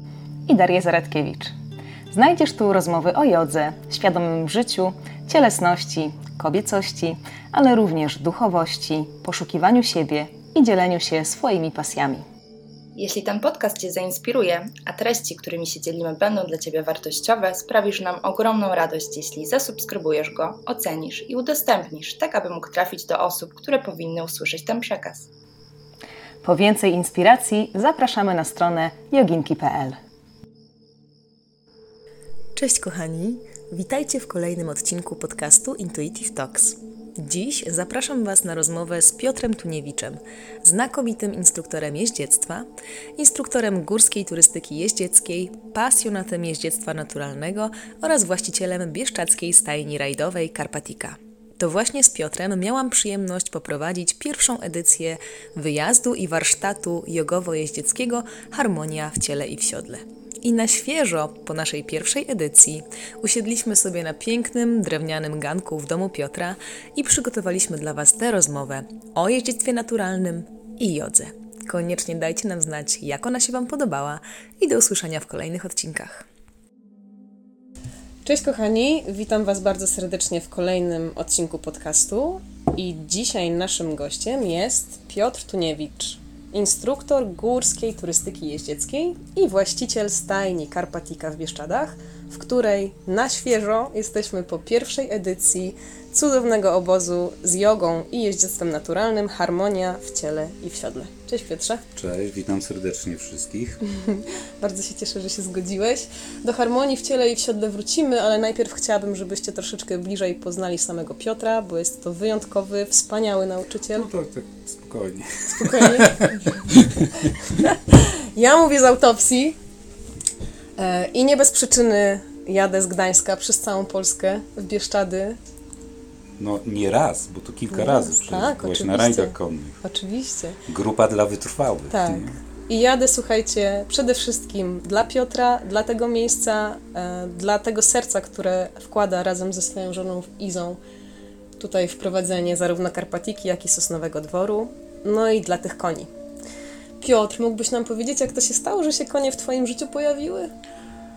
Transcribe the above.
i Darię Zaradkiewicz. Znajdziesz tu rozmowy o jodze, świadomym życiu, cielesności, kobiecości, ale również duchowości, poszukiwaniu siebie i dzieleniu się swoimi pasjami. Jeśli ten podcast Cię zainspiruje, a treści, którymi się dzielimy, będą dla Ciebie wartościowe, sprawisz nam ogromną radość, jeśli zasubskrybujesz go, ocenisz i udostępnisz, tak aby mógł trafić do osób, które powinny usłyszeć ten przekaz. Po więcej inspiracji zapraszamy na stronę joginki.pl. Cześć kochani, witajcie w kolejnym odcinku podcastu Intuitive Talks. Dziś zapraszam Was na rozmowę z Piotrem Tuniewiczem, znakomitym instruktorem jeździectwa, instruktorem górskiej turystyki jeździeckiej, pasjonatem jeździectwa naturalnego oraz właścicielem bieszczackiej stajni rajdowej Karpatika. To właśnie z Piotrem miałam przyjemność poprowadzić pierwszą edycję wyjazdu i warsztatu jogowo-jeździeckiego Harmonia w ciele i w siodle. I na świeżo, po naszej pierwszej edycji, usiedliśmy sobie na pięknym, drewnianym ganku w domu Piotra i przygotowaliśmy dla Was tę rozmowę o jeździectwie naturalnym i jodze. Koniecznie dajcie nam znać, jak ona się Wam podobała i do usłyszenia w kolejnych odcinkach. Cześć kochani, witam Was bardzo serdecznie w kolejnym odcinku podcastu i dzisiaj naszym gościem jest Piotr Tuniewicz, instruktor górskiej turystyki jeździeckiej i właściciel stajni Karpatika w Bieszczadach, w której na świeżo jesteśmy po pierwszej edycji cudownego obozu z jogą i jeździectwem naturalnym Harmonia w ciele i w siodle. Cześć Piotrze. Cześć, witam serdecznie wszystkich. Bardzo się cieszę, że się zgodziłeś. Do harmonii w ciele i w siodle wrócimy, ale najpierw chciałabym, żebyście troszeczkę bliżej poznali samego Piotra, bo jest to wyjątkowy, wspaniały nauczyciel. No tak, tak, spokojnie. Spokojnie. ja mówię z autopsji i nie bez przyczyny jadę z Gdańska przez całą Polskę w Bieszczady no nie raz, bo to kilka nie razy. Raz, tak, byłaś na rajdach konnych. Oczywiście. Grupa dla wytrwałych. Tak. Nie? I jadę, słuchajcie, przede wszystkim dla Piotra, dla tego miejsca, e, dla tego serca, które wkłada razem ze swoją żoną Izą tutaj wprowadzenie zarówno Karpatiki, jak i Sosnowego Dworu, no i dla tych koni. Piotr, mógłbyś nam powiedzieć, jak to się stało, że się konie w Twoim życiu pojawiły?